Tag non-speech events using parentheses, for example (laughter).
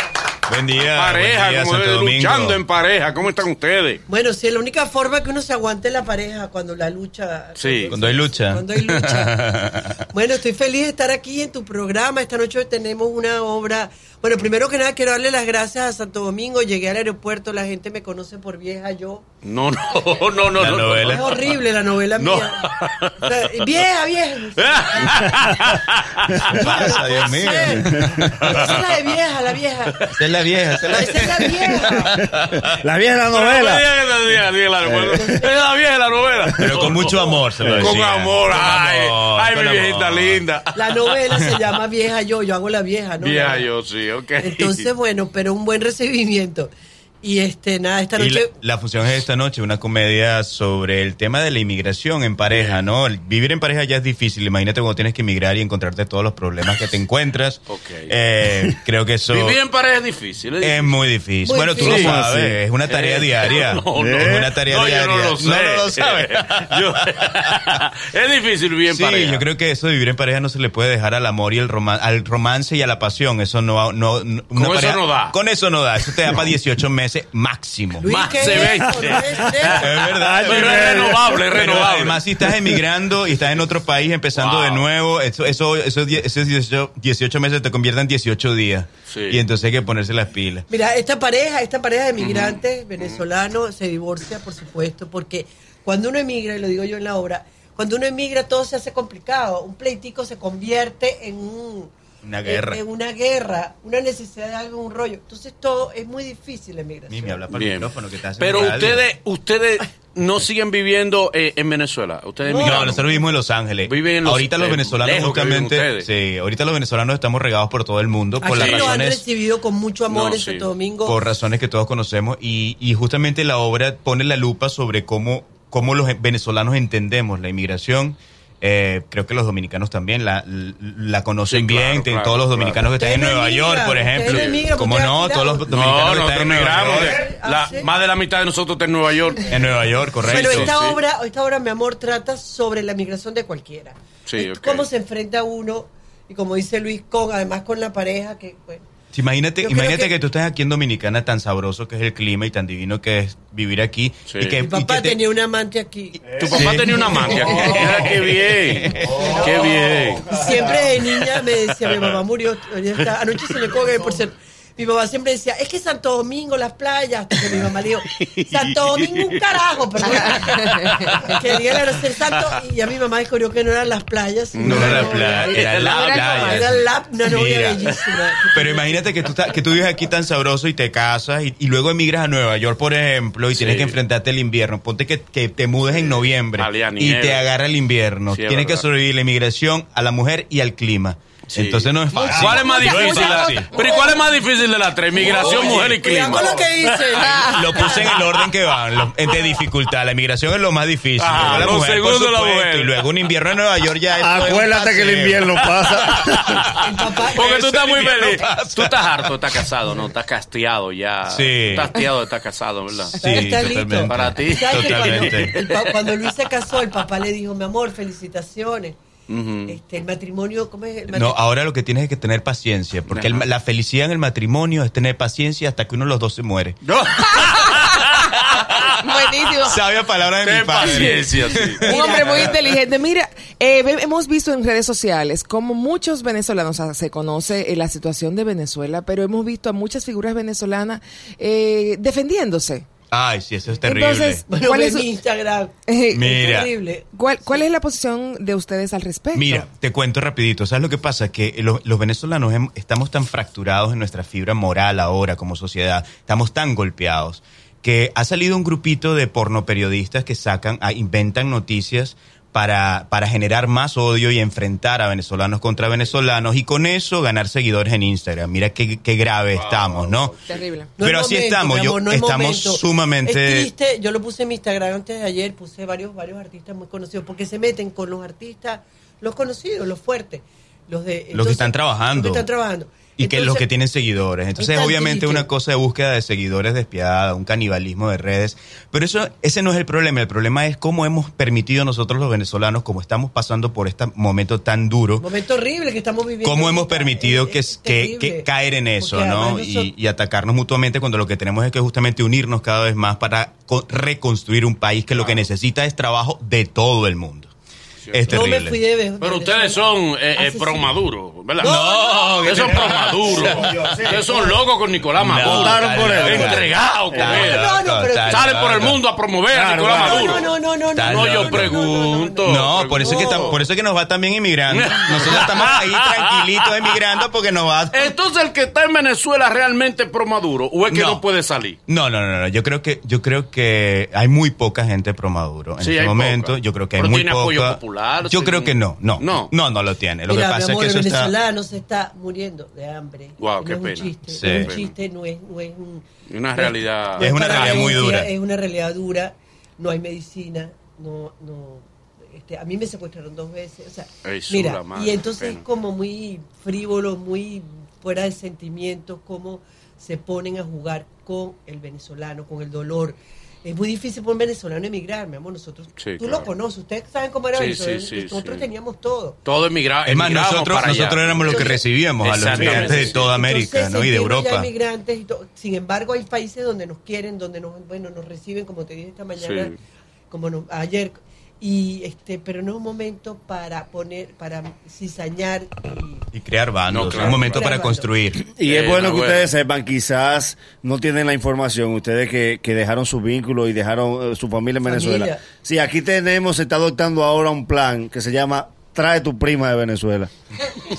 Buen día. pareja, Ah, buen día, como Santo debe, Domingo. luchando en pareja. ¿Cómo están ustedes? Bueno, sí, la única forma que uno se aguante es la pareja cuando la lucha. Sí. Cuando hay lucha. Cuando hay lucha. (laughs) bueno, estoy feliz de estar aquí en tu programa. Esta noche tenemos una obra. Bueno, primero que nada quiero darle las gracias a Santo Domingo. Llegué al aeropuerto, la gente me conoce por vieja yo. No, no, no, no, no. La no. novela. Es (laughs) horrible la novela No. mía. O sea, (laughs) vieja, vieja. pasa, Dios mío? Esa es la de vieja, la vieja. Esa es la vieja. esa es la- Esa es la vieja. La vieja de la novela. Es la vieja la novela. Eh. Pero (laughs) con mucho amor se lo Con decía. amor, ay, amor, ay, con mi viejita amor. linda. La novela se llama Vieja Yo. Yo hago la vieja, ¿no? Vieja La- yo, sí, ok. (laughs) Entonces, bueno, pero un buen recibimiento. Y este, nada, esta Y la, noche. la fusión es esta noche, una comedia sobre el tema de la inmigración en pareja, ¿no? El Vivir en pareja ya es difícil, imagínate cuando tienes que emigrar y encontrarte todos los problemas que te encuentras. Ok. Eh, creo que eso Vivir en pareja es difícil. ¿eh? es muy difícil. Muy bueno, tú lo difícil. sabes, es una tarea Eh, diaria. no, no. es una tarea No, yo diaria. no lo sé. no (laughs) lo sabes. Yo- es difícil (laughs) vivir en sí, pareja. yo creo que eso de vivir en pareja no se le puede dejar al amor y el roman- al romance y a la pasión. Eso no, no, no- una eso no da. Con eso no da. Eso te da para 18 meses máximo. Luis, más ¿qué es se ve. eso? No es eso. Es verdad. Pero Ah, es renovable, es Pero renovable. además, si estás emigrando y estás en otro país empezando Wow. de nuevo, eso, eso, esos die- esos 18, 18 meses te convierten en 18 días. Sí. Y entonces hay que ponerse las pilas. Mira, esta pareja, esta pareja de migrantes venezolanos se divorcia, por supuesto, porque cuando uno emigra, y lo digo yo en la obra, cuando uno emigra todo se hace complicado. Un pleitico se convierte en un- Una guerra. En, en una guerra, una necesidad de algo, un rollo. Entonces todo es muy difícil la emigración. Mimi, habla para el Bien. micrófono que estás en Pero radio. ustedes, ustedes no siguen viviendo eh, en Venezuela. Ustedes No, emigraron. nosotros vivimos en Los Ángeles. Viven en Los- ahorita los eh, venezolanos lejos que viven justamente, ustedes. ¿Ah, sí, ahorita los venezolanos estamos regados por todo el mundo por las Aquí lo han razones recibido con mucho amor No, en sí. Santo Domingo. por razones que todos conocemos y, y justamente la obra pone la lupa sobre cómo, cómo los venezolanos entendemos la inmigración. Eh, creo que los dominicanos también la, la conocen Sí, claro, bien. Ten- claro, todos los claro. dominicanos que están en Ustedes no Nueva York, emigran, por ustedes ejemplo. no emigran, ¿Cómo porque no? aquí Todos los la- dominicanos No, que nosotros están en Nueva emigramos. York. Ah, La- sí. Más de la mitad de nosotros está en Nueva York. En Nueva York, correcto. Pero esta sí. obra, esta obra, mi amor, trata sobre la migración de cualquiera. Sí, Y ok. Cómo se enfrenta uno, y como dice Luis, con, además con la pareja, que bueno. Sí, Imagínate, Yo creo imagínate que... que- tú estás aquí en Dominicana, tan sabroso que es el clima y tan divino que es vivir aquí. Sí. Eh, Y que, Mi y que papá te- tenía un amante aquí. Tu papá tenía una amante. aquí. Oh. Mira, qué bien. Qué bien. Y siempre de niña me decía, mi mamá murió, ya está, anoche se me coge, por cierto. Mi papá siempre decía, es que Santo Domingo, las playas. Hasta que mi mamá le dijo, Santo Domingo, un carajo, perdón. que diga la ser santo. Y ya mi mamá descubrió que no eran las playas. sino No una era la novia. playa, era la Era playa. Era la, una novia Mira. bellísima. Pero imagínate que tú, estás- que tú vives aquí tan sabroso y te casas y, y luego emigras a Nueva York, por ejemplo, y tienes Sí. que enfrentarte al invierno. Ponte que, que te mudes en noviembre Vale, a y nieve. te agarra el invierno. Sí, es tienes que verdad. sobrevivir la inmigración, a la mujer y al clima. Sí. Entonces no es fácil. ¿Cuál es más Muchas, difícil? muchas la- cosas. Pero ¿y cuál es más difícil de las tres? Migración, mujer y Cuidado clima. con lo que (laughs) dice. Lo puse en el orden que van, lo- de dificultad. La migración es lo más difícil. Ah, Luego lo por segundo, la supuesto, mujer. Y luego un invierno en Nueva York ya es todo un Acuérdate que el paseo. invierno pasa. El (laughs) papá- Porque tú estás muy Eso feliz. no pasa. Tú estás harto, estás casado, ¿no? Estás casteado ya. Sí. Estás hastiado, estás casado, ¿verdad? Sí, Está listo. totalmente. Para ti. ¿Sabes que cuando, Totalmente. el pa- cuando Luis se casó, el papá le dijo, mi amor, felicitaciones. este, el matrimonio, ¿cómo es? El No, matrimonio- ahora lo que tienes es que tener paciencia, porque el- Ajá. la felicidad en el matrimonio es tener paciencia hasta que uno de los dos se muere. (laughs) No, (laughs) Buenísimo. Sabia palabra de Ah. ten mi padre. paciencia, sí. Un hombre muy inteligente. Mira, eh, ve- hemos visto en redes sociales como muchos venezolanos, o sea, se conoce eh, la situación de Venezuela, pero hemos visto a muchas figuras venezolanas eh, defendiéndose. Ay, sí, eso es terrible. Entonces, (laughs) Bueno, ¿cuál ve es su- mi Instagram. Eh, ah. Mira. Terrible. ¿Cuál, cuál es la posición de ustedes al respecto? Mira, te cuento rapidito. ¿Sabes lo que pasa? Que los, los venezolanos hem- estamos tan fracturados en nuestra fibra moral ahora como sociedad. Estamos tan golpeados que ha salido un grupito de porno periodistas que sacan, ah, inventan noticias para, para generar más odio y enfrentar a venezolanos contra venezolanos y con eso ganar seguidores en Instagram. Mira qué, qué grave estamos, ¿no? Terrible. No Pero es así momento, estamos, mi yo- amor, no es estamos momento. sumamente- Es triste, yo lo puse en mi Instagram antes de ayer, puse varios, varios artistas muy conocidos, porque se meten con los artistas, los conocidos, los fuertes, los de... Los que están trabajando. Los que están trabajando. Y que los Entonces, que tienen seguidores. Entonces, Está obviamente, difícil. una cosa de búsqueda de seguidores despiadada, un canibalismo de redes. Pero eso, ese no es el problema. El problema es cómo hemos permitido nosotros los venezolanos, como estamos pasando por este momento tan duro, Momento horrible que estamos viviendo. cómo hemos ahorita, permitido eh, es- que, es que- terrible. que caer en eso, Porque ¿no? además Y, nosotros- y atacarnos mutuamente cuando lo que tenemos es que justamente unirnos cada vez más para co- reconstruir un país que lo que necesita es trabajo de todo el mundo. Es Yo me fui terrible. de vez- Pero de- ustedes son eh, eh, Asesino. promaduros, ¿verdad? No, ustedes son promaduros. (laughs) Ustedes son locos con Nicolás Maduro. votaron por él. Entregados con Claro, él. No, no, pero- claro, Salen por el claro. mundo a promover a Claro, Nicolás claro. Maduro. No, no, no, no, Tal- no. No, yo no, pregunto. No, por eso, es que tam- por eso es que nos va (laughs) también inmigrando. Nosotros estamos ahí tranquilitos emigrando porque nos va... Entonces, el que está en Venezuela realmente es promaduro o es que no, No. puede salir. No, no, no, no. Yo creo que, yo creo que hay muy poca gente pro Maduro en Sí, este hay momento. poca. Yo creo que hay Pero muy tiene poca. apoyo popular, yo sí. creo que no, no, No. no, no, lo tiene. Lo Mira, que mi pasa amor, es que el eso está. venezolano se está muriendo de hambre. Guau, no qué es un pena. chiste, Sí. No es Qué un chiste, no es, no es un- Una realidad. no Es una para realidad muy audiencia, dura. Es una realidad dura. No hay medicina. No, no. este, a mí me secuestraron dos veces. O sea, Ay, su la mira, madre, y qué entonces pena. es como muy frívolo, muy fuera de sentimientos, cómo se ponen a jugar con el venezolano, con el dolor. Es muy difícil para un venezolano emigrar, mi amor. Nosotros, Sí, tú claro. lo conoces, ustedes saben cómo era Sí, Venezuela. sí, sí, nosotros sí. teníamos todo. Todo emigrado. Es más, nosotros, nosotros éramos los que recibíamos a los Exactamente. inmigrantes de toda América Entonces, ¿no? y de entiendo ya Europa. migrantes y todo. Sin embargo, hay países donde nos quieren, donde nos, bueno, nos reciben, como te dije esta mañana, Sí. como no- ayer. Y este, pero no es un momento para poner, para cizañar y Y crear bandos. No, claro, es un momento claro. para construir. Y Eh, es no, bueno que bueno. ustedes sepan, quizás no tienen la información, ustedes que, que dejaron su vínculo y dejaron eh, su familia en Venezuela. Familia. Sí, aquí tenemos, se está adoptando ahora un plan que se llama Trae tu prima de (laughs) Venezuela.